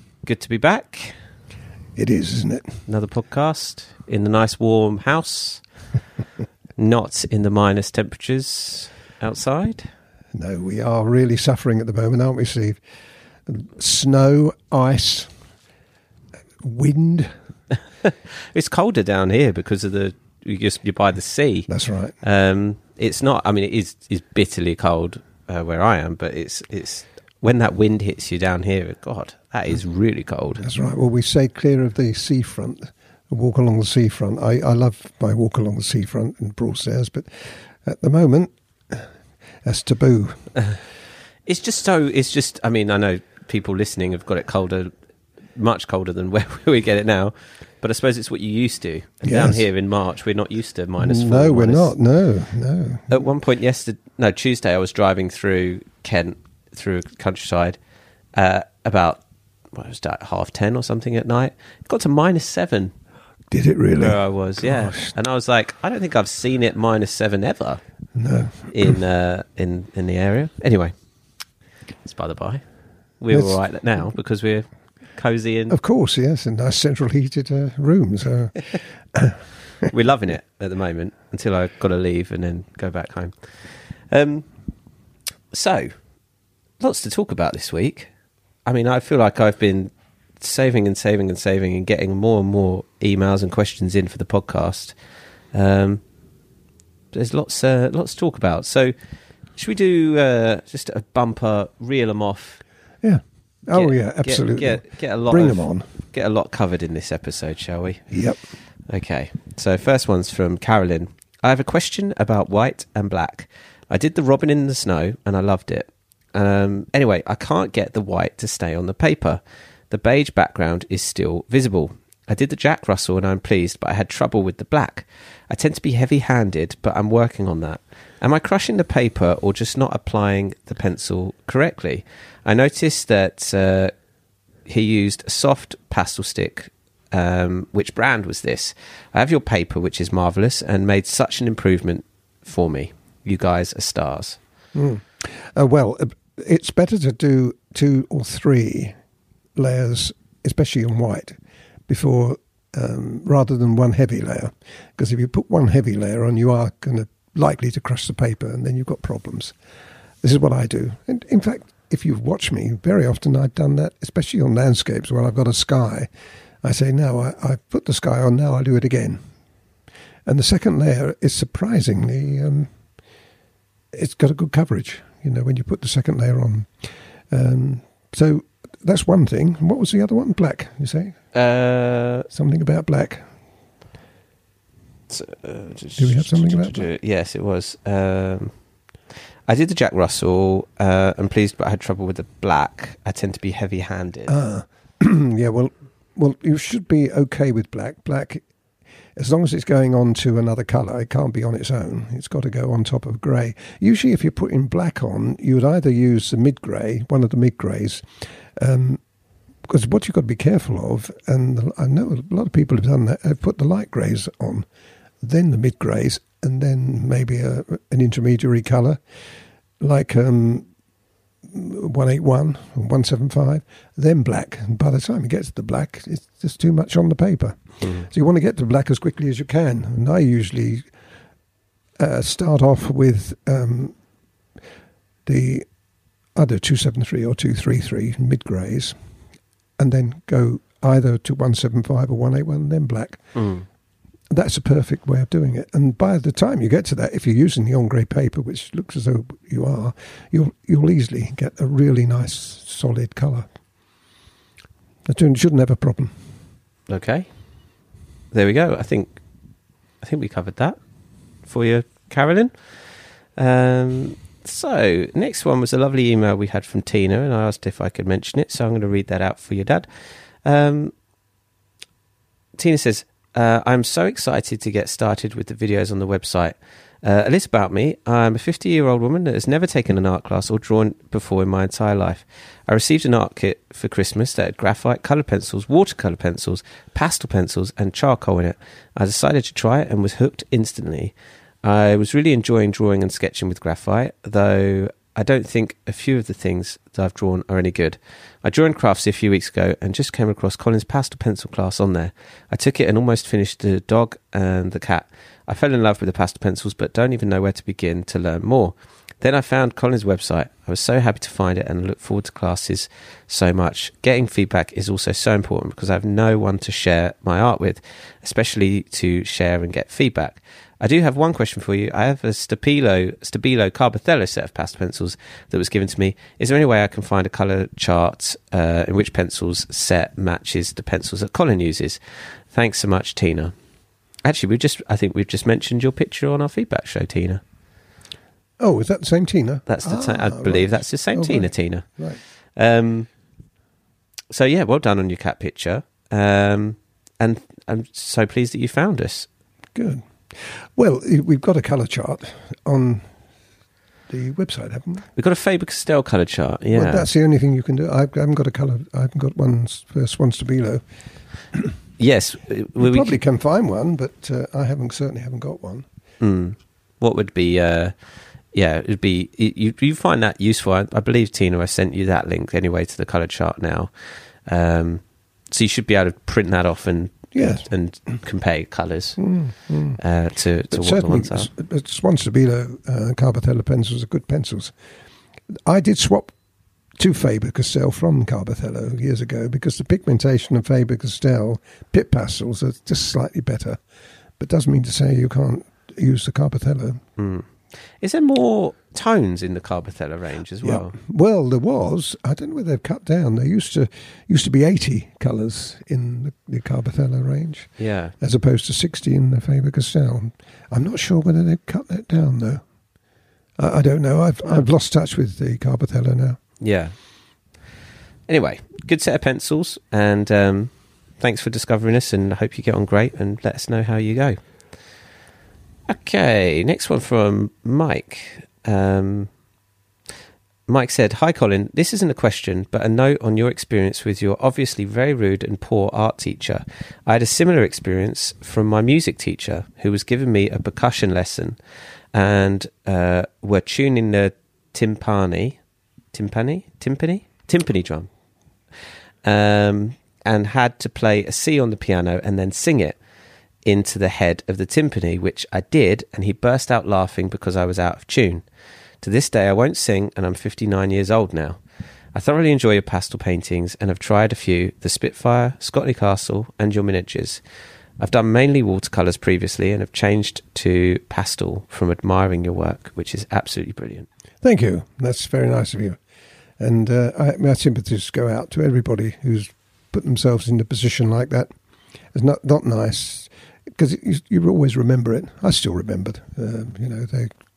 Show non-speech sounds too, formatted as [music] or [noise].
Good to be back. It is, isn't it? Another podcast in the nice warm house, [laughs] not in the minus temperatures outside. No, we are really suffering at the moment, aren't we, Steve? Snow, ice, wind. [laughs] It's colder down here because of the you just you're by the sea. That's right. Um, it's not. I mean, it is is bitterly cold uh, where I am, but it's it's when that wind hits you down here. God, that is really cold. That's right. Well, we stayed clear of the seafront, walk along the seafront. I, I love my walk along the seafront in Broadstairs, but at the moment, that's taboo. [laughs] It's just so. It's just. I mean, I know people listening have got it colder, much colder than [laughs] where we get it now. But I suppose it's what you used to. And Down here in March, we're not used to minus four. no, we're minus- not. No, no. At one point yesterday, no Tuesday, I was driving through Kent through countryside uh, about what was that half ten or something at night. It got to minus seven Did it really? where I was, yeah, and I was like, I don't think I've seen it minus seven ever No. in uh, in in the area. Anyway, it's by the by. We're all right now because we're cozy and Of course, yes, and nice central heated uh, room. So [laughs] we're loving it at the moment until I've got to leave and then go back home. Um, so, lots to talk about this week. I mean, I feel like I've been saving and saving and saving and getting more and more emails and questions in for the podcast. Um, there's lots, uh, lots to talk about. So, should we do uh, just a bumper, reel them off? yeah. Oh Get- yeah, get- absolutely. Get, get, a lot. Bring of, them on. Get a lot covered in this episode, shall we? Yep. Okay, so first one's from Carolyn. I have a question about white and black. I did the Robin in the Snow and I loved it. Um, anyway, I can't get the white to stay on the paper. The beige background is still visible. I did the Jack Russell and I'm pleased, but I had trouble with the black. I tend to be heavy handed, but I'm working on that. Am I crushing the paper or just not applying the pencil correctly? I noticed that uh, he used a soft pastel stick. Um, which brand was this? I have your paper, which is marvelous and made such an improvement for me. You guys are stars. Uh, well, uh, it's better to do two or three layers, especially on white, before um, rather than one heavy layer. Because if you put one heavy layer on, you are going to likely to crush the paper, and then you've got problems. This is what I do. And in fact, if you've watched me, very often I've done that, especially on landscapes where I've got a sky. I say, no, I, I've put the sky on, now I'll do it again. And the second layer is surprisingly um, it's got a good coverage. You know, when you put the second layer on. Um, so that's one thing. What was the other one? Black. You say Uh, something about black. so, uh, Do we have something about? [laughs] Yes, it was. Um, I did the Jack Russell. Uh, I'm pleased, but I had trouble with the black. I tend to be heavy-handed. Ah, [clears throat] yeah. Well, well, you should be okay with black. Black, as long as it's going on to another colour, it can't be on its own. It's got to go on top of grey. Usually, if you're putting black on, you would either use the mid grey, one of the mid greys. Um, because what you've got to be careful of, and I know a lot of people have done that, have put the light greys on, then the mid greys, and then maybe a, an intermediary colour, like um, 181 or 175, then black. And by the time you get to the black, it's just too much on the paper. Mhm. So you want to get to black as quickly as you can. And I usually uh, start off with um, the either 273 or 233 mid greys, and then go either to 175 or 181, then black. Mm. That's a perfect way of doing it. And by the time you get to that, if you're using the on grey paper, which looks as though you are, you'll you'll easily get a really nice solid colour. You shouldn't have a problem. Okay. There we go. I think I think we covered that for you, Carolyn. Um, so next one was a lovely email we had from Tina, and I asked if I could mention it. So I'm going to read that out for you, Dad. Um, Tina says, uh, "I'm so excited to get started with the videos on the website." Uh, a little about me. I'm a 50 year old woman that has never taken an art class or drawn before in my entire life. I received an art kit for Christmas that had graphite, colour pencils, watercolour pencils, pastel pencils, and charcoal in it. I decided to try it and was hooked instantly. I was really enjoying drawing and sketching with graphite, though I don't think a few of the things that I've drawn are any good. I in Craftsy a few weeks ago and just came across Colin's pastel pencil class on there. I took it and almost finished the dog and the cat. I fell in love with the pastel pencils, but don't even know where to begin to learn more. Then I found Colin's website. I was so happy to find it and look forward to classes so much. Getting feedback is also so important because I have no one to share my art with, especially to share and get feedback. I do have one question for you. I have a Stabilo, Stabilo Carbothello set of pastel pencils that was given to me. Is there any way I can find a colour chart uh, in which pencils set matches the pencils that Colin uses? Thanks so much, Tina. Actually, we just I think we've just mentioned your picture on our feedback show, Tina. Oh, is that the same Tina? That's the ti- I Ah, believe right. that's the same Oh, Tina, right. Tina. Right. Um, so yeah, well done on your cat picture. Um, and I'm so pleased that you found us. Good. Well, we've got a colour chart on the website, haven't we? We've got a Faber Castell colour chart. Yeah. Well, that's the only thing you can do. I haven't got a colour. I haven't got one for Swan Stabilo. [coughs] yes. uh, We we- we probably can find one, but uh, I haven't certainly haven't got one. Mm. What would be? Uh, yeah, it'd be. You you find that useful? I, I believe Tina, I sent you that link anyway to the color chart now. Um, so you should be able to print that off and Yes. and compare colors Mm, mm. uh, to to what the ones are. s- but Swan Stabilo uh, Carbothello pencils are good pencils. I did swap to Faber Castell from Carbothello years ago because the pigmentation of Faber Castell pit pastels are just slightly better. But doesn't mean to say you can't use the Carbothello. Mm. Is there more tones in the Carbothello range as well? Yeah. Well, there was. I don't know whether they've cut down. There used to used to be eighty colours in the, the range, Yeah. as opposed to sixty in the Faber Castell. I'm not sure whether they've cut that down though. I, I don't know. I've I've lost touch with the Carbothello now. Yeah. Anyway, good set of pencils, and um, thanks for discovering us. And I hope you get on great, and let us know how you go. Okay, next one from Mike. Um, Mike said, Hi, Colin. This isn't a question, but a note on your experience with your obviously very rude and poor art teacher. I had a similar experience from my music teacher, who was giving me a percussion lesson and uh, were tuning the timpani, timpani, timpani, timpani drum, um, and had to play a C on the piano and then sing it into the head of the timpani, which I did, and he burst out laughing because I was out of tune. To this day, I won't sing, and I'm 59 years old now. I thoroughly enjoy your pastel paintings and have tried a few the Spitfire, Scotney Castle, and your miniatures. I've done mainly watercolours previously and have changed to pastel from admiring your work, which is absolutely brilliant. Thank you. That's very nice of you. And uh, I, my sympathies go out to everybody who's put themselves in a position like that. It's not not nice because you, you always remember it. I still remembered. Uh, you know the